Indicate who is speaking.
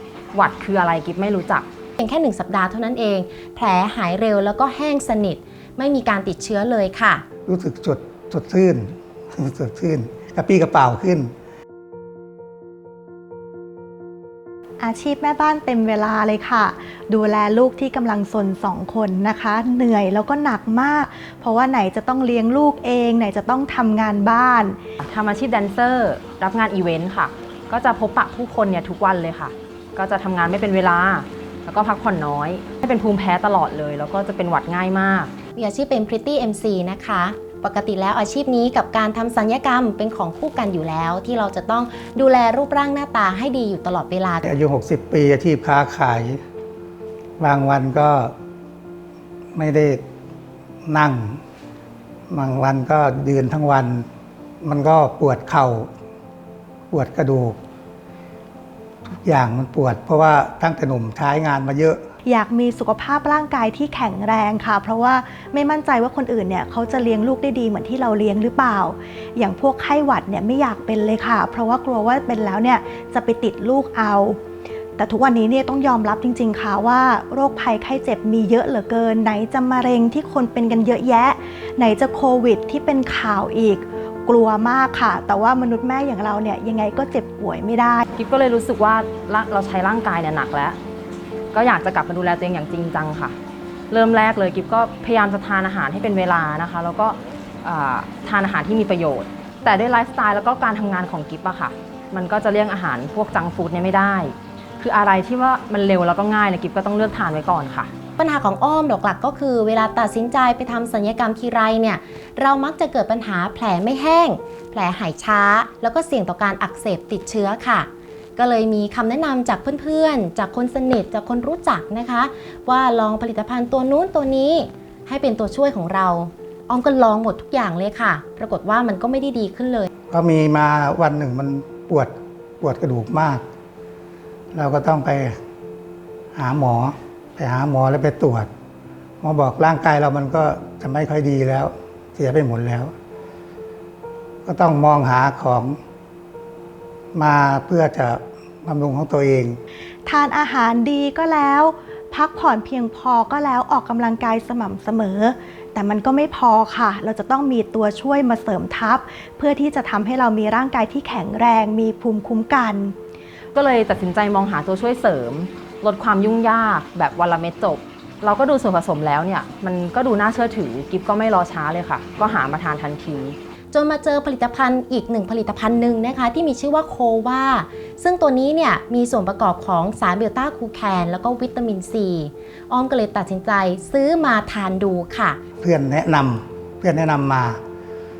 Speaker 1: หวัดคืออะไรกิฟไม่รู้จัก
Speaker 2: เพียงแค่หนึ่งสัปดาห์เท่านั้นเอง แผลหายเร็วแล้วก็แห้งสนิท ไม่มีการติดเชื้อเลยค่ะ
Speaker 3: รู้สึกจดสดชื่นสดชื่นกระปี้กระเป๋าขึ้น
Speaker 4: อาชีพแม่บ้านเต็มเวลาเลยค่ะ ดูแลลูกที่กำลังสนสองคนนะคะ เหนื่อยแล้วก็หนักมาก เพราะว่าไหนจะต้องเลี้ยงลูกเอง ไหนจะต้องทำงานบ้าน
Speaker 1: ทำอาชีพแดนเซอร์ รับงานอีเวนต์ค่ะ ก็จะพบปะผู้คนเนี่ยทุกวันเลยค่ะ ก็จะทำงานไม่เป็นเวลา แล้วก็พักผ่อนน้อยให้เป็นภูมิแพ้ตลอดเลย แล้วก็จะเป็นหวัดง่ายมาก
Speaker 2: มีอาชีพเป็น Pretty MC นะคะ ปกติแล้วอาชีพนี้กับการทำสัญญกรรมเป็นของคู่กันอยู่แล้ว ที่เราจะต้องดูแลรูปร่างหน้าตาให้ดีอยู่ตลอดเวลา
Speaker 3: อายุ 60 ปีอาชีพค้าขาย บางวันก็ไม่ได้นั่ง บางวันก็ยืนทั้งวัน มันก็ปวดเข่า ปวดกระดูก ทุกอย่างมันปวด เพราะว่าตั้งแต่หนุ่มใช้งานมาเยอะ
Speaker 4: อยากมีสุขภาพร่างกายที่แข็งแรงค่ะ เพราะว่าไม่มั่นใจว่าคนอื่นเนี่ยเขาจะเลี้ยงลูกได้ดีเหมือนที่เราเลี้ยงหรือเปล่า อย่างพวกไข้หวัดเนี่ยไม่อยากเป็นเลยค่ะ เพราะว่ากลัวว่าเป็นแล้วเนี่ยจะไปติดลูกเอา แต่ทุกวันนี้เนี่ยต้องยอมรับจริง ๆ ค่ะว่าโรคภัยไข้เจ็บมีเยอะเหลือเกิน ไหนจะมะเร็งที่คนเป็นกันเยอะแยะ ไหนจะโควิดที่เป็นข่าวอีกกลัวมากค่ะ แต่ว่ามนุษย์แม่อย่างเราเนี่ยยังไงก็เจ็บป่วยไม่ได้
Speaker 1: กิฟก็เลยรู้สึกว่าเราใช้ร่างกายเนี่ยหนักแล้ว ก็อยากจะกลับมาดูแลตัวเองอย่างจริงจังค่ะ เริ่มแรกเลยกิฟก็พยายามจะทานอาหารให้เป็นเวลานะคะ แล้วก็ทานอาหารที่มีประโยชน์ แต่ด้วยไลฟ์สไตล์แล้วก็การทำงานของกิฟอะค่ะ มันก็จะเลี่ยงอาหารพวกจังฟู้ดเนี่ยไม่ได้ คืออะไรที่ว่ามันเร็วแล้วก็ง่ายเนี่ยกิฟก็ต้องเลือกทานไว้ก่อนค่ะ
Speaker 2: ปัญหาของอ้อมหลักๆก็คือเวลาตัดสินใจไปทำสัญญกรรมทีไรเนี่ยเรามักจะเกิดปัญหาแผลไม่แห้ง แผลหายช้า แล้วก็เสี่ยงต่อการอักเสบติดเชื้อค่ะ ก็เลยมีคำแนะนำจากเพื่อนๆ จากคนสนิทจากคนรู้จักนะคะ ว่าลองผลิตภัณฑ์ตัวนู้นตัวนี้ให้เป็นตัวช่วยของเราอ้อมก็ลองหมดทุกอย่างเลยค่ะ ปรากฏว่ามันก็ไม่ได้ดีขึ้นเลย
Speaker 3: ก็มีมาวันหนึ่งมันปวดปวดกระดูกมาก เราก็ต้องไปหาหมอ ไปหาหมอแล้วไปตรวจหมอบอกร่างกายเรามันก็จะไม่ค่อยดีแล้ว เสียไปหมดแล้ว ก็ต้องมองหาของมาเพื่อจะ บำรุงของตัวเอง
Speaker 4: ทานอาหารดีก็แล้ว พักผ่อนเพียงพอก็แล้วออกกำลังกายสม่ำเสมอ แต่มันก็ไม่พอค่ะ เราจะต้องมีตัวช่วยมาเสริมทัพ เพื่อที่จะทำให้เรามีร่างกายที่แข็งแรง มีภูมิคุ้มกัน
Speaker 1: ก็เลยตัดสินใจมองหาตัวช่วยเสริม ลดความยุ่งยากแบบวันละเม็ดจบ เราก็ดูส่วนผสมแล้วเนี่ย มันก็ดูน่าเชื่อถือกิฟก็ไม่รอช้าเลยค่ะ ก็หามาทานทันที
Speaker 2: จนมาเจอผลิตภัณฑ์อีกหนึ่งผลิตภัณฑ์หนึ่งนะคะ ที่มีชื่อว่าโควาซึ่งตัวนี้เนี่ยมีส่วนประกอบของสารเบลต้าคูแคนแล้วก็วิตามินซีอ้อมก็เลยตัดสินใจซื้อมาทานดูค่ะ
Speaker 3: เพื่อนแนะนำเพื่อนแนะนำมา